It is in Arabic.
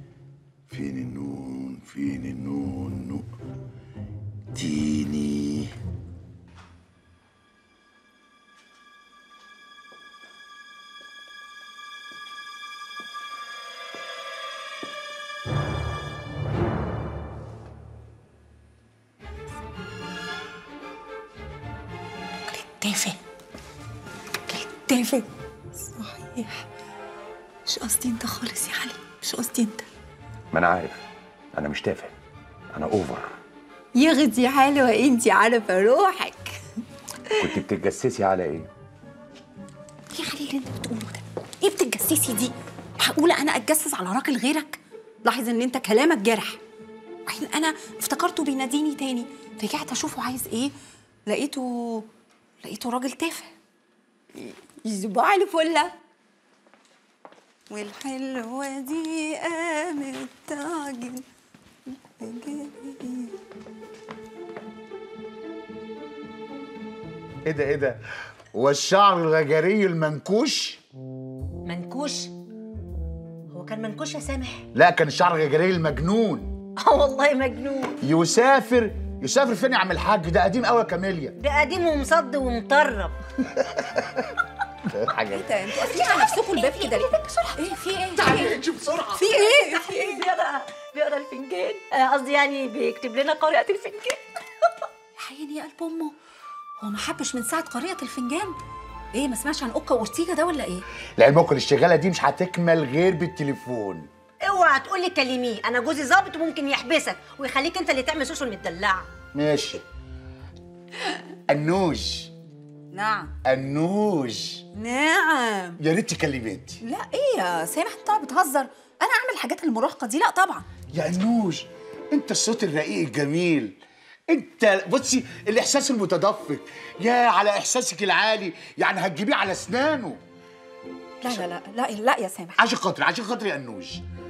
فين النون؟ فين النون؟ نو تيني. تافه تافه صحيح. مش قصدي انت خالص يا علي. مش قصدي انت. ما أنا عارف. أنا مش تافه. أنا أوفر. يغدي حلوة انت عارفة روحك. كنت بتتجسسي على إيه؟ يا علي اللي انت بتقوله ده. إيه بتتجسسي دي؟ معقولة أنا أتجسس على راجل غيرك؟ لاحظ إن أنت كلامك جرح. وبعدين أنا افتكرته بيناديني تاني. رجعت أشوفه عايز إيه؟ لقيته لقيته راجل تافه. صباع الفلة والحلوة دي قامت تعجن إيه ده إيه ده؟ والشعر الغجري المنكوش؟ منكوش؟ هو كان منكوش يا سامح؟ لا كان الشعر الغجري المجنون. آه والله مجنون. يسافر يسافر فين يا عم الحاج ده قديم قوي يا كاميليا. ده قديم ومصد ومطرب. حاجة. انت أنتوا قافلين على نفسكم الباب كده ليه؟ بسرعة. إيه في إيه؟ تعالي بسرعة. في إيه؟ في إيه؟ بيقرأ بيقرأ الفنجان. آه، قصدي يعني بيكتب لنا قارئة الفنجان. يا عيني يا قلب أمه. هو ما حبش من ساعة قارئة الفنجان؟ إيه ما سمعش عن أوكا وارتيجا ده ولا إيه؟ لعلمكم الشغالة دي مش هتكمل غير بالتليفون. اوعى تقول لي كلميه. أنا جوزي ظابط وممكن يحبسك ويخليك انت اللي تعمل سوسو المدلعه ماشي. النوج. نعم. النوج. نعم. يا ريت تكلمي انت. لا إيه يا سامح؟ انت بتهزر. أنا اعمل الحاجات المراهقة دي؟ لا طبعا. يا النوج انت الصوت الرقيق الجميل. انت بصي الاحساس المتدفق. يا على احساسك العالي. يعني هتجيبيه على اسنانه. لا لا لا لا لا يا سامح. عشان خاطري عشان خاطري يا النوج.